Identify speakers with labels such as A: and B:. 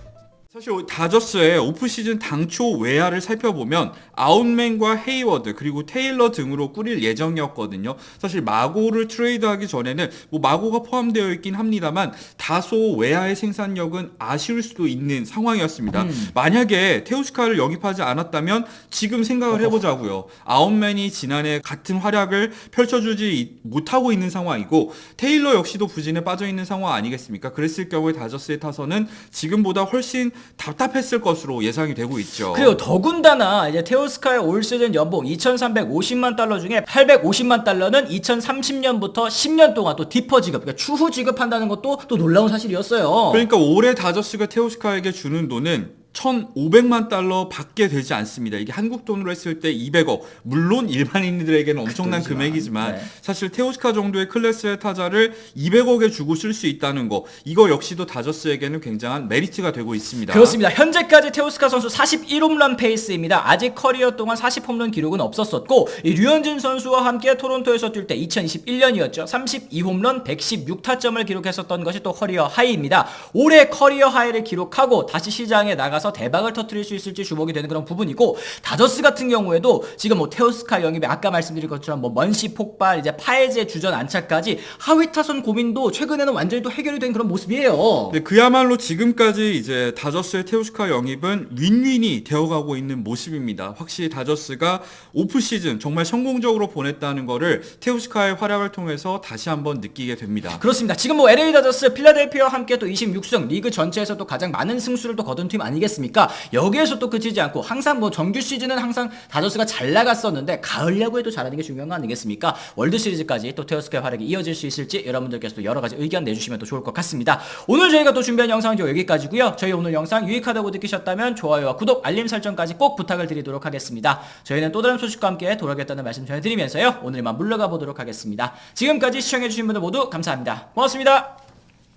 A: 사실 다저스의 오프시즌 당초 외야를 살펴보면 아웃맨과 헤이워드 그리고 테일러 등으로 꾸릴 예정이었거든요. 사실 마고를 트레이드하기 전에는 뭐 마고가 포함되어 있긴 합니다만 다소 외야의 생산력은 아쉬울 수도 있는 상황이었습니다. 만약에 테우스카를 영입하지 않았다면 지금 생각을 해보자고요. 아웃맨이 지난해 같은 활약을 펼쳐주지 못하고 있는 상황이고 테일러 역시도 부진에 빠져 있는 상황 아니겠습니까? 그랬을 경우에 다저스의 타선은 지금보다 훨씬 답답했을 것으로 예상이 되고 있죠.
B: 그리고 더군다나 이제 테오스카의 올 시즌 연봉 2,350만 달러 중에 850만 달러는 2030년부터 10년 동안 또 디퍼 지급, 그러니까 추후 지급한다는 것도 또 놀라운 사실이었어요.
A: 그러니까 올해 다저스가 테오스카에게 주는 돈은 1,500만 달러 밖에 되지 않습니다. 이게 한국 돈으로 했을 때 200억. 물론 일반인들에게는 엄청난
B: 그렇지만,
A: 금액이지만
B: 네.
A: 사실 테오스카 정도의 클래스의 타자를 200억에 주고 쓸 수 있다는 거. 이거 역시도 다저스에게는 굉장한 메리트가 되고 있습니다.
B: 그렇습니다. 현재까지 테오스카 선수 41홈런 페이스입니다. 아직 커리어 동안 40홈런 기록은 없었었고 이 류현진 선수와 함께 토론토에서 뛸 때 2021년이었죠. 32홈런 116타점을 기록했었던 것이 또 커리어 하이입니다. 올해 커리어 하이를 기록하고 다시 시장에 나가 서 대박을 터뜨릴 수 있을지 주목이 되는 그런 부분이고 다저스 같은 경우에도 지금 뭐 테오스카 영입에 아까 말씀드린 것처럼 뭐 먼시 폭발 이제 파에즈의 주전 안착까지 하위 타선 고민도 최근에는 완전히 또 해결이 된 그런 모습이에요.
A: 네, 그야말로 지금까지 이제 다저스의 테오스카 영입은 윈윈이 되어가고 있는 모습입니다. 확실히 다저스가 오프 시즌 정말 성공적으로 보냈다는 거를 테오스카의 활약을 통해서 다시 한번 느끼게 됩니다.
B: 그렇습니다. 지금 뭐 LA 다저스, 필라델피아와 함께 또 26승, 리그 전체에서 또 가장 많은 승수를 또 거둔 팀 아니겠습니까? 여기에서 또 그치지 않고 항상 뭐 정규 시즌은 항상 다저스가 잘 나갔었는데 가을 야구에도 잘하는 게 중요한 거 아니겠습니까? 월드 시리즈까지 또 테어스카의 활약이 이어질 수 있을지 여러분들께서 또 여러 가지 의견 내주시면 또 좋을 것 같습니다. 오늘 저희가 또 준비한 영상은 저 여기까지고요. 저희 오늘 영상 유익하다고 느끼셨다면 좋아요와 구독, 알림 설정까지 꼭 부탁을 드리도록 하겠습니다. 저희는 또 다른 소식과 함께 돌아오겠다는 말씀 전해드리면서요. 오늘 이만 물러가 보도록 하겠습니다. 지금까지 시청해주신 분들 모두 감사합니다. 고맙습니다.